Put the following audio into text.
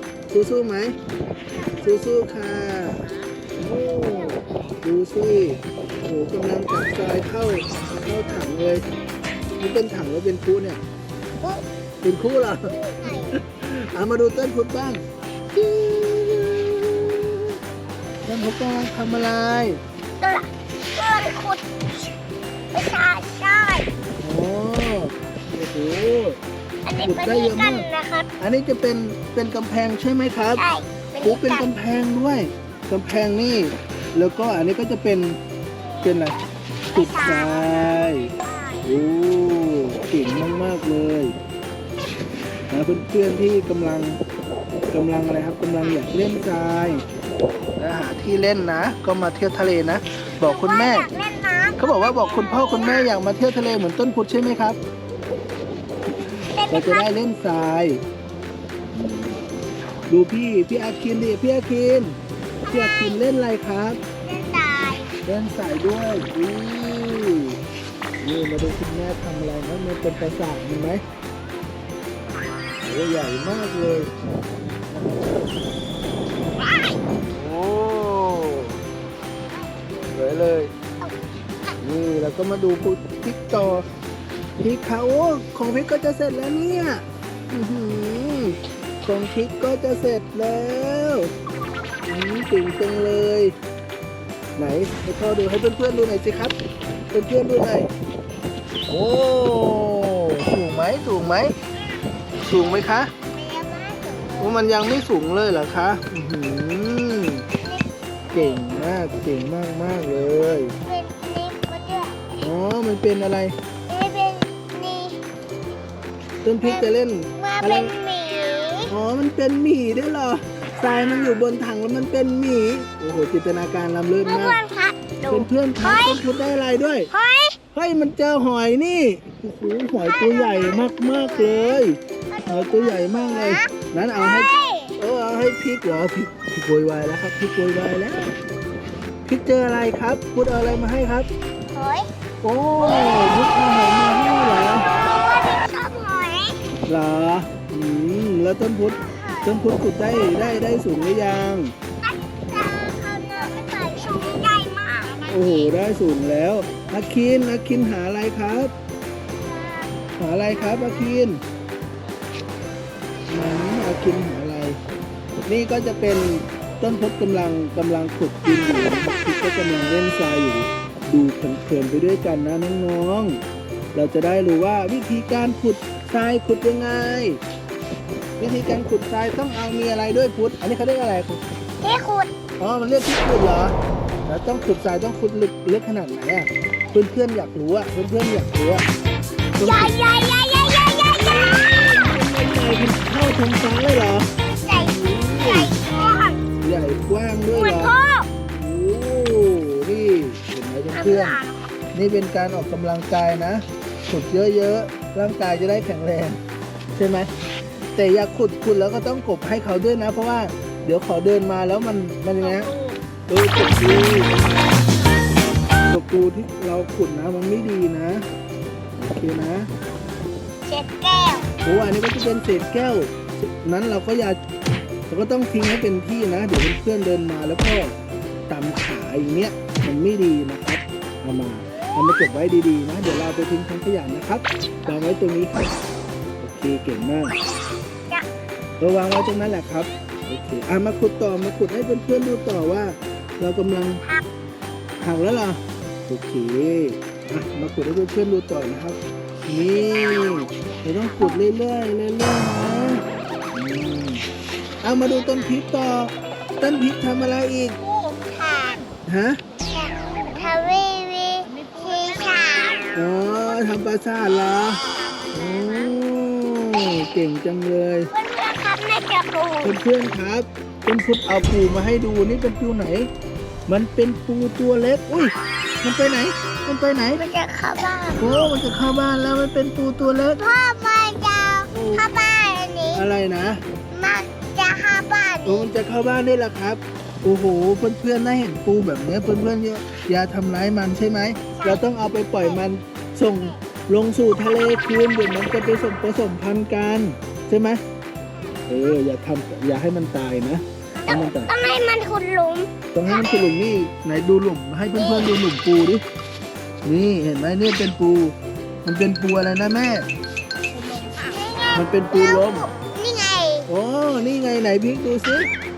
สู้ๆไหม สู้ๆค่ะ โอ้ ดูสิโอ้กำลังจับทรายเข้าเข้าถังเลยนี่เป็นถังหรือเป็นคู่เนี่ย เป็นคู่เหรอเอามาดูต้นพุทธบ้างต้นพุทธกำลังทำอะไรก็ก็ขุดไม่ใช่ใช่โอ้โอ้โห อันนี้ขุดเป็นได้เยที่อะกัมานกนะครับอันนี้จะเป็นเป็นกำแพงใช่ไหมครับใช่โอ้เป็นที่กำแพงด้วยกำแพงนี่ แล้วก็อันนี้ก็จะเป็นเป็นอะไรขุดทรายโอ้เก่งมากๆเลยนะเพื่อนๆที่กำลังกำลังอะไรครับกำลังอยากเล่นทรายและหาที่เล่นนะ ก็มาเที่ยวทะเลนะ บอกคุณแม่อยากเล่นน้ำเขาบอกว่าบอกคุณพ่อคุณแม่อยากมาเที่ยวทะเลเหมือนต้นพุทธใช่ไหมครับ เล่นไหมเราคจะรับได้เล่นทราย ดูพี่ พี่อาคินดิพี่อาคินพี่อาคินเล่นอะไรครับ เล่นตายเล่นสายด้วยนี่นี่มาดูคุณแม่ทำอะไรนะมันเป็นประสาทเห็นไหมโอ้ใหญ่มากเลย โอ้สวยเลย นี่แล้วก็มาดูปุ๊พริกต่อ พริกเขาโอ้ของพริกก็จะเสร็จแล้วเนี่ยอของพริกก็จะเสร็จแล้วอืมเก่งจังเลย ไหนให้พ่อดูให้เพื่อนๆดูหน่อยสิครับ เพื่อนๆดูหน่อยโอ้สูงไหมสูงไหมสูงไหมคะไม่าถึงโอ้มันยังไม่สูงเลยเหรอคะอืเก่งมากเก่งมากมากเลยอ๋อมันเป็นอะไร ต้นพริกจะเล่นมาอะไรเป็นหมีอ๋อ มันเป็นหมีด้วยเหรอทรายมันอยู่บนถังแล้วมันเป็นหมี โอ้โห จินตนาการล้ำเลิศเพื่มาอกนๆครับดูเพื่อนๆครับเฮ้ย ต้นพุดได้อะไรด้วย เฮ้ยเฮ้ย มันเจอหอยนี่ โอ้โห หอยตัวใหญ่มากๆเลย หอยตัวใหญ่มากเลย นั้นเอาให้ เฮ้ยเออเอาให้พริกเหรอพริกพริกโวยวายแล้วครับพริกโวยวายแล้วพริกเจออะไรครับพุดเอาอะไรมาให้ครับ เฮ้ยโอ้พุดเอาหอยมาให้ เหรออืมแล้วต้นพุดต้นพุดขุดได้ได้ได้สูงหรือยังจะเอาเนื้อไปใส่ชุดใหญ่มากโอ้โหได้สูงแล้วอาคินอาคินหาอะไรครับ หาอะไรครับอาคินไหนอาคินหาอะไร นี่ก็จะเป็นต้นพดกำลังกำลังขุดดินอยู่นะครับคิดก็กำลังเล่นทรายอยู่ ดูเพลินๆไปด้วยกันนะน้องๆเราจะได้รู้ว่าวิธีการขุด ทรายขุดยังไง วิธีการขุดทรายต้องเอามีอะไรด้วยพุทธอันนี้เขาเรียกอะไรพุทธที่ขุดอ๋อมันเรียกที่ขุดเหรอแล้วต้องขุดทรายต้องขุดลึกลึกขนาดไหนอะเพื่อนเพื่อนๆอยากรู้อะเพื่อนเพื่อนๆอยากรู้อะต้องใหญ่ขุดใหญ่ใหญ่ใหญ่ใหญ่ใหญ่ใหญ่เข้าทางซ้ายเหรอใหญ่ใหญ่กว้างใหญ่กว้างด้วเหยมือนเหรอพ่อโอ้นี่เห็นไหมเพื่อนๆนี่เป็นการออกกำลังกายนะขุดเยอะๆ ร่างกายจะได้แข็งแรงใช่ไหมแต่อย่าขุดขุดแล้วก็ต้องกบให้เขาด้วยนะ เพราะว่าเดี๋ยวเขาเดินมาแล้วมันมันยังไงฮะเออกบกูกบกูที่เราขุดนะมันไม่ดีนะโอเคนะเช็ดแก้วโอ้อันนี้ก็จะเป็นเศษแก้ว นั้นเราก็อย่าเราก็ต้องทิ้งให้เป็นที่นะ เดี๋ยวเพื่อนๆเดินมาแล้วก็ตำขาอย่างเนี้ยมันไม่ดีนะครับเอามา เอามาเก็บไว้ดีๆนะ เดี๋ยวเราเอาไปทิ้งถังขยะนะครับวางไว้ตรงนี้ครับโอเคเก่งมากจ้ะเออวางไว้ตรงนั้นแหละครับโอเคอะมาขุดต่อมาขุดให้เพื่อนๆดูต่อว่า เรากำลังหักหักแล้วเหรอโอเคอะมาขุดให้เพื่อนๆดูต่อนะครับนี่เราต้องขุดเรื่อยๆเรื่อยๆนะอืมเอามาดูต้นพริกต่อ ต้นพริกทำอะไรอีกนี่ขาดฮะทวีวีทีขาดอ๋อ ทำปราสาทเหรอโอ้เก่งจังเลยเพื่อนๆครับในจะปูเพื่อนๆครับคุณพุทธเอาปูมาให้ดูนี่เป็นปูไหน มันเป็นปูตัวเล็ก อุ้ย มันไปไหน มันไปไหน มันจะเข้าบ้านโอ้มันจะเข้าบ้านแล้วมันเป็นปูตัวเล็กพ่อมันจะเข้าบ้านอันนี้ อะไรนะ มันจะเข้าบ้านโอ้มันจะเข้าบ้านได้ละครับโอ้โหเพื่อนๆได้เห็นปูแบบเนี้ยเพื่อนๆเยอะอย่าทำร้ายมันใช่ไหม เราต้องเอาไปปล่อยมัน ส่งลงสู่ทะเลคืนเดี๋ยวมันจะไปผสมผสมพันธุ์กันใช่ไหมเอออย่าทำอย่าให้มันตายนะให้มันตายต้องให้มันขุดหลุมต้องให้มันคือหลุมนี่ไหนดูหลุมให้เพื่อนๆดูหลุมปูดินี่เห็นไหมนี่เป็นปู มันเป็นปูอะไรนะแม่ มันเป็นปูลมนี่ไงโอ้นี่ไงไหนพิกดูสิ